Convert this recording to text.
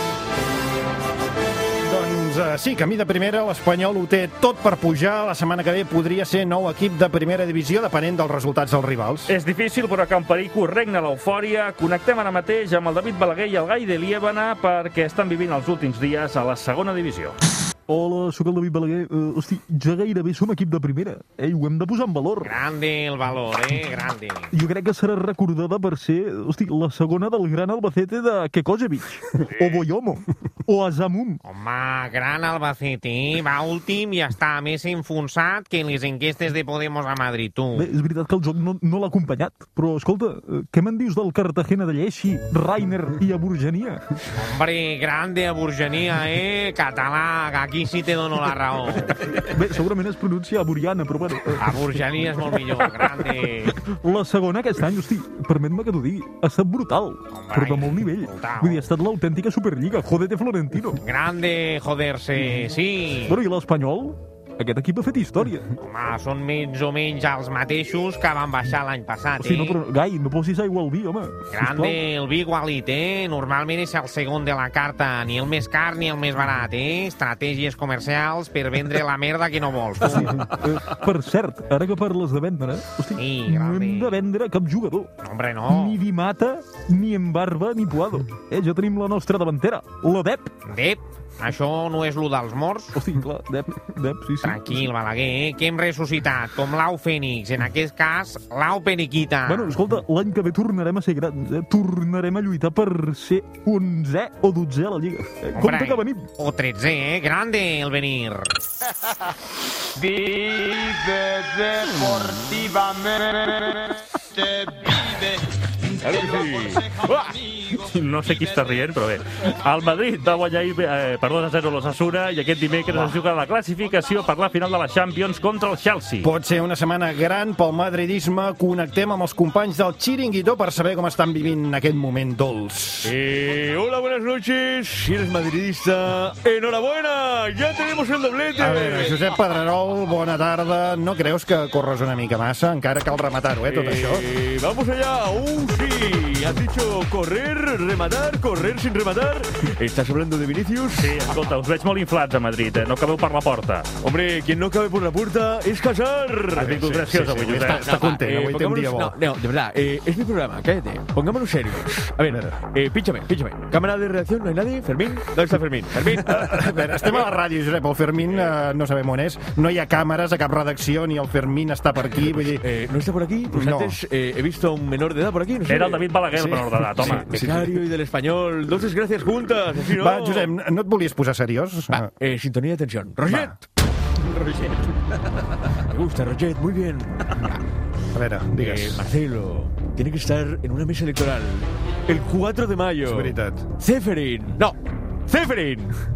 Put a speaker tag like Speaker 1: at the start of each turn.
Speaker 1: Doncs eh, sí, camí de primera, l'Espanyol ho té tot per pujar. La setmana que ve podria ser nou equip de primera divisió, depenent dels resultats dels rivals.
Speaker 2: És difícil, però que en Perico regna l'eufòria. Connectem ara mateix amb el David Balaguer i el Gai de Liébana perquè estan vivint els últims dies a la segona divisió.
Speaker 3: Hola, sóc el David Balaguer. Uh, hosti, ja gairebé som equip de primera. Ei, ho hem de posar en valor.
Speaker 4: Grande el valor, eh? Grande.
Speaker 3: Jo crec que serà recordada per ser, hosti, la segona del gran Albacete de Kekosevic, o Boyomo, o Azamum.
Speaker 4: Home, gran Albacete, eh? va últim i està més enfonsat que les enquestes de Podemos a Madrid,
Speaker 3: Bé,
Speaker 4: tu.
Speaker 3: és veritat que el joc no, no l'ha acompanyat, però, escolta, eh, què me'n dius del Cartagena de Lleixi, Rainer i Aburgenia?
Speaker 4: Hombre, grande a Burgenia, eh? Català, que aquí sí te dono la raó.
Speaker 3: Bé, segurament es pronuncia Aburiana, però bueno... eh,
Speaker 4: A Burgenia és molt millor, grande.
Speaker 3: La segona aquest any, hosti, permet-me que t'ho digui, ha estat brutal, però de molt nivell.
Speaker 4: brutal.
Speaker 3: Vull dir, ha estat l'autèntica Superliga, jodete Florentino.
Speaker 4: Grande, joder-se, sí.
Speaker 3: Bueno, i l'Espanyol? Aquest equip ha fet història.
Speaker 4: Home, són menys o menys els mateixos que van baixar l'any passat,
Speaker 3: O sigui,
Speaker 4: eh?
Speaker 3: no, però, Gai, no posis aigua al vi, home.
Speaker 4: Grande, el vi igualit, eh? Normalment és el segon de la carta, ni el més car ni el més barat, eh? Estratègies comercials per vendre la merda que no vols. tu.
Speaker 3: Sisplau. Eh, per cert, ara que parles de vendre, hosti,
Speaker 4: Sí,
Speaker 3: no hem
Speaker 4: grande.
Speaker 3: de vendre cap jugador.
Speaker 4: No, Hombre,
Speaker 3: Ni
Speaker 4: no.
Speaker 3: Dimata, ni Embarba, ni Puado. Eh, ja tenim la nostra davantera, la Dep.
Speaker 4: Dep, això no és lo dels morts.
Speaker 3: Hosti, clar, Dep, Dep, sí, sí.
Speaker 4: Tranquil, Balaguer, eh? que hem ressuscitat, com l'au Fènix, en aquest cas, l'au Periquita.
Speaker 3: Bueno, escolta, l'any que ve tornarem a ser grans, eh? Tornarem a lluitar per ser 11è o 12è a la Lliga. Eh, compte que venim.
Speaker 4: O 13, eh? Grande, el venir.
Speaker 5: Vive deportivamente, vive.
Speaker 2: Ah! No sé qui està rient, però bé. El Madrid va guanyar ahir, eh, per 2 a 0 l'Ossassuna i aquest dimecres es juga la classificació per la final de la Champions contra el Chelsea.
Speaker 1: Pot ser una setmana gran pel madridisme. Connectem amb els companys del Chiringuito per saber com estan vivint aquest moment dolç.
Speaker 6: Eh, hola, buenas noches. Si eres madridista, enhorabuena. Ya tenemos el doblete.
Speaker 1: A veure, Josep Pedrerol, bona tarda. No creus que corres una mica massa? Encara cal rematar-ho, eh, tot això.
Speaker 6: Eh, vamos allá. Uh, sí. Has dicho correr, rematar, correr sin rematar. ¿Estás hablando de Vinicius?
Speaker 2: Sí, escolta, us veig molt inflats a Madrid, eh? no cabeu per la porta.
Speaker 6: Hombre, quien no cabe por la puerta es casar.
Speaker 2: Has vingut graciós avui,
Speaker 1: Està,
Speaker 2: Josep.
Speaker 1: està
Speaker 6: Eh,
Speaker 1: content, avui té un dia bo.
Speaker 6: No, no, de verdad, eh, es mi programa, cállate. Pongámonos serios. A ver, eh, pínchame, pínchame. Cámara de reacción, ¿no hay nadie? Fermín, ¿dónde está Fermín? Fermín.
Speaker 1: A veure, estem a la ràdio, Josep. El Fermín eh, no sabem on és. No hi ha càmeres a cap redacció, ni el Fermín està per aquí. Vull dir,
Speaker 6: Eh, ¿No está por aquí? Pues
Speaker 1: No.
Speaker 6: antes eh, he visto a un menor de edad por aquí. No sé.
Speaker 2: Era el David Balaguer, el menor d'edat, home.
Speaker 6: Sí, becario y del español. Dos desgracias juntas. Así no.
Speaker 1: va, Josep, no et volies posar seriós?
Speaker 6: Va, eh, sintonía de tensión. ¡Roget! Roget. Me gusta, Roget, muy bien.
Speaker 1: A veure,
Speaker 6: Eh,
Speaker 1: digues.
Speaker 6: Marcelo, tiene que estar en una mesa electoral. El 4 de mayo.
Speaker 1: És veritat.
Speaker 6: Zeferin. No, Zeferin.